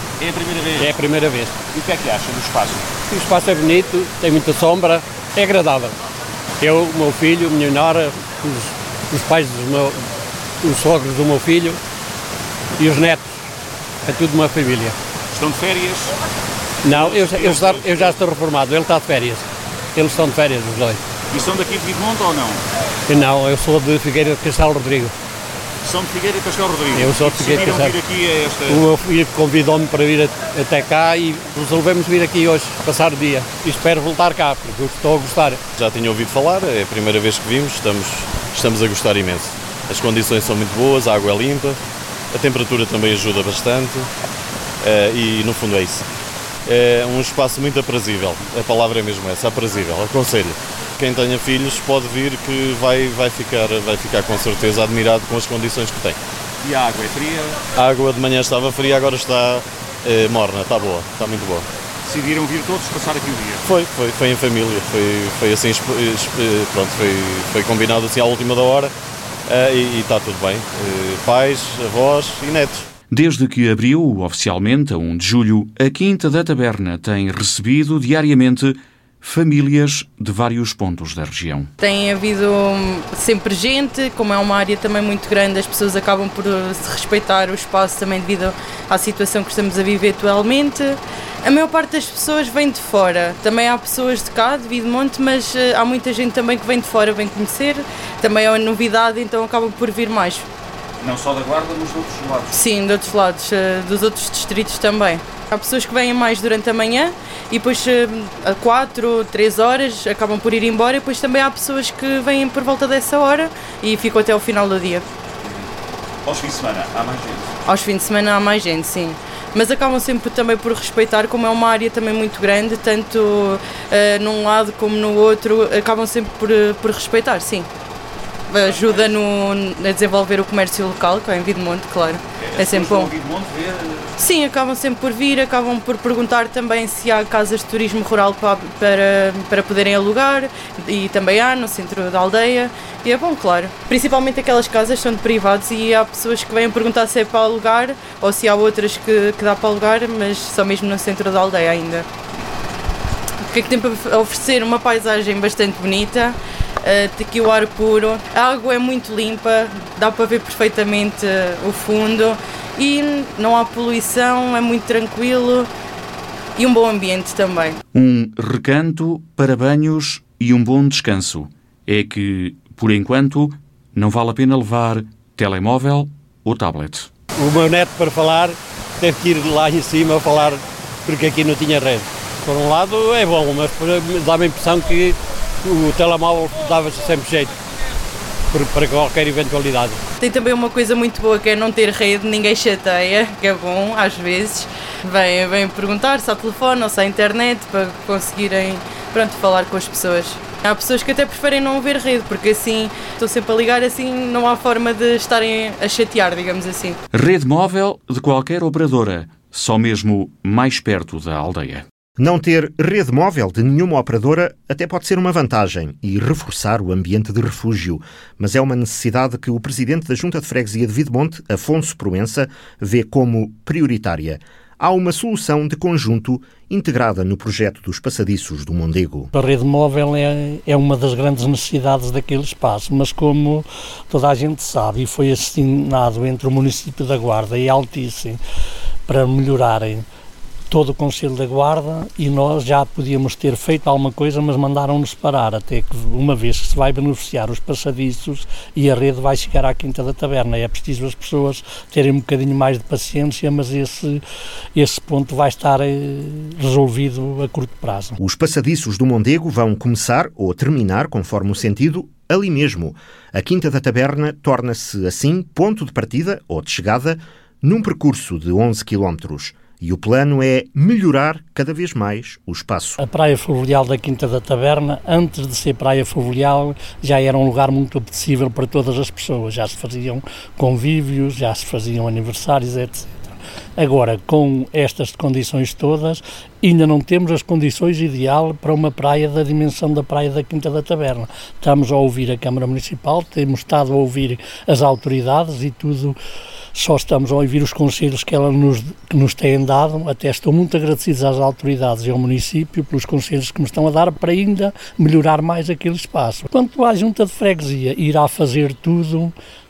É a primeira vez? É a primeira vez. E o que é que acha do espaço? O espaço é bonito, tem muita sombra, é agradável. Eu, o meu filho, a minha nora, os, os pais dos meus, os sogros do meu filho e os netos. É tudo uma família. Estão de férias? Não, eu, eu, já, eu já estou reformado, ele está de férias. Eles estão de férias, os dois. E são daqui de Vidmonte ou não? Não, eu sou de Figueira de Castelo Rodrigo. São de Figueira e Castelo Rodrigo. Eu sou de Figueira e vir aqui a esta... O meu filho convidou-me para vir até cá e resolvemos vir aqui hoje, passar o dia. E espero voltar cá, porque estou a gostar. Já tinha ouvido falar, é a primeira vez que vimos, estamos, estamos a gostar imenso. As condições são muito boas, a água é limpa, a temperatura também ajuda bastante eh, e no fundo é isso. É um espaço muito aprazível, a palavra é mesmo essa, aprazível, aconselho quem tenha filhos pode vir que vai, vai, ficar, vai ficar com certeza admirado com as condições que tem. E a água é fria? A água de manhã estava fria, agora está eh, morna, está boa, está muito boa. Decidiram vir todos passar aqui o dia? Foi, foi, foi em família, foi, foi assim, pronto, foi, foi combinado assim à última da hora eh, e, e, está tudo bem. Eh, pais, avós e netos. Desde que abriu oficialmente a 1 de julho, a Quinta da Taberna tem recebido diariamente famílias de vários pontos da região. Tem havido sempre gente, como é uma área também muito grande, as pessoas acabam por respeitar o espaço também devido à situação que estamos a viver atualmente. A maior parte das pessoas vem de fora. Também há pessoas de cá, de Videmonte, mas eh, há muita gente também que vem de fora, vem conhecer. Também é uma novidade, então acabam por vir mais. Não só da Guarda, mas de outros lados? Sim, de outros lados, eh, dos outros distritos também. Há pessoas que vêm mais durante a manhã e depois eh, a 4, 3 horas acabam por ir embora e depois também há pessoas que vêm por volta dessa hora e ficam até ao final do dia. Aos fins de semana há mais gente? Aos fins de semana há mais gente, sim. Mas acabam sempre também por respeitar, como é uma área também muito grande, tanto uh, num lado como no outro, acabam sempre por, por respeitar, sim ajuda no, a desenvolver o comércio local, que é em Videmonte, claro. É, é sempre bom. Ver... Sim, acabam sempre por vir, acabam por perguntar também se há casas de turismo rural para, para, para poderem alugar, e também há no centro da aldeia, e é bom, claro. Principalmente aquelas casas são de privados e há pessoas que vêm perguntar se é para alugar ou se há outras que, que dá para alugar, mas só mesmo no centro da aldeia ainda. O que é que tem para oferecer? Uma paisagem bastante bonita, aqui o ar puro, a água é muito limpa, dá para ver perfeitamente uh, o fundo e não há poluição, é muito tranquilo e um bom ambiente também. Um recanto para banhos e um bom descanso. É que, por enquanto, não vale a pena levar telemóvel ou tablet. O meu neto, para falar, teve que ir lá em cima a falar porque aqui não tinha rede. Por um lado é bom, mas dá-me a impressão que o telemóvel dava-se sempre jeito para qualquer eventualidade. Tem também uma coisa muito boa que é não ter rede, ninguém chateia, que é bom às vezes. Vêm, vêm perguntar se há telefone ou se há internet para conseguirem pronto, falar com as pessoas. Há pessoas que até preferem não ver rede, porque assim estou sempre a ligar, assim não há forma de estarem a chatear, digamos assim. Rede móvel de qualquer operadora, só mesmo mais perto da aldeia. Não ter rede móvel de nenhuma operadora até pode ser uma vantagem e reforçar o ambiente de refúgio, mas é uma necessidade que o presidente da Junta de Freguesia de Videmonte, Afonso Proença, vê como prioritária. Há uma solução de conjunto integrada no projeto dos passadiços do Mondego. A rede móvel é, é uma das grandes necessidades daquele espaço, mas como toda a gente sabe, e foi assinado entre o município da Guarda e Altice para melhorarem todo o Conselho da Guarda e nós já podíamos ter feito alguma coisa, mas mandaram-nos parar, até que uma vez que se vai beneficiar os passadiços e a rede vai chegar à Quinta da Taberna. É preciso as pessoas terem um bocadinho mais de paciência, mas esse, esse ponto vai estar eh, resolvido a curto prazo. Os passadiços do Mondego vão começar ou terminar, conforme o sentido, ali mesmo. A Quinta da Taberna torna-se, assim, ponto de partida ou de chegada num percurso de 11 quilómetros. E o plano é melhorar cada vez mais o espaço. A praia fluvial da Quinta da Taberna, antes de ser praia fluvial, já era um lugar muito apetecível para todas as pessoas. Já se faziam convívios, já se faziam aniversários, etc. Agora, com estas condições todas, ainda não temos as condições ideal para uma praia da dimensão da praia da Quinta da Taberna. Estamos a ouvir a Câmara Municipal, temos estado a ouvir as autoridades e tudo só estamos a ouvir os conselhos que ela nos, que nos têm dado. Até estou muito agradecido às autoridades e ao município pelos conselhos que me estão a dar para ainda melhorar mais aquele espaço. Quanto à junta de freguesia, irá fazer tudo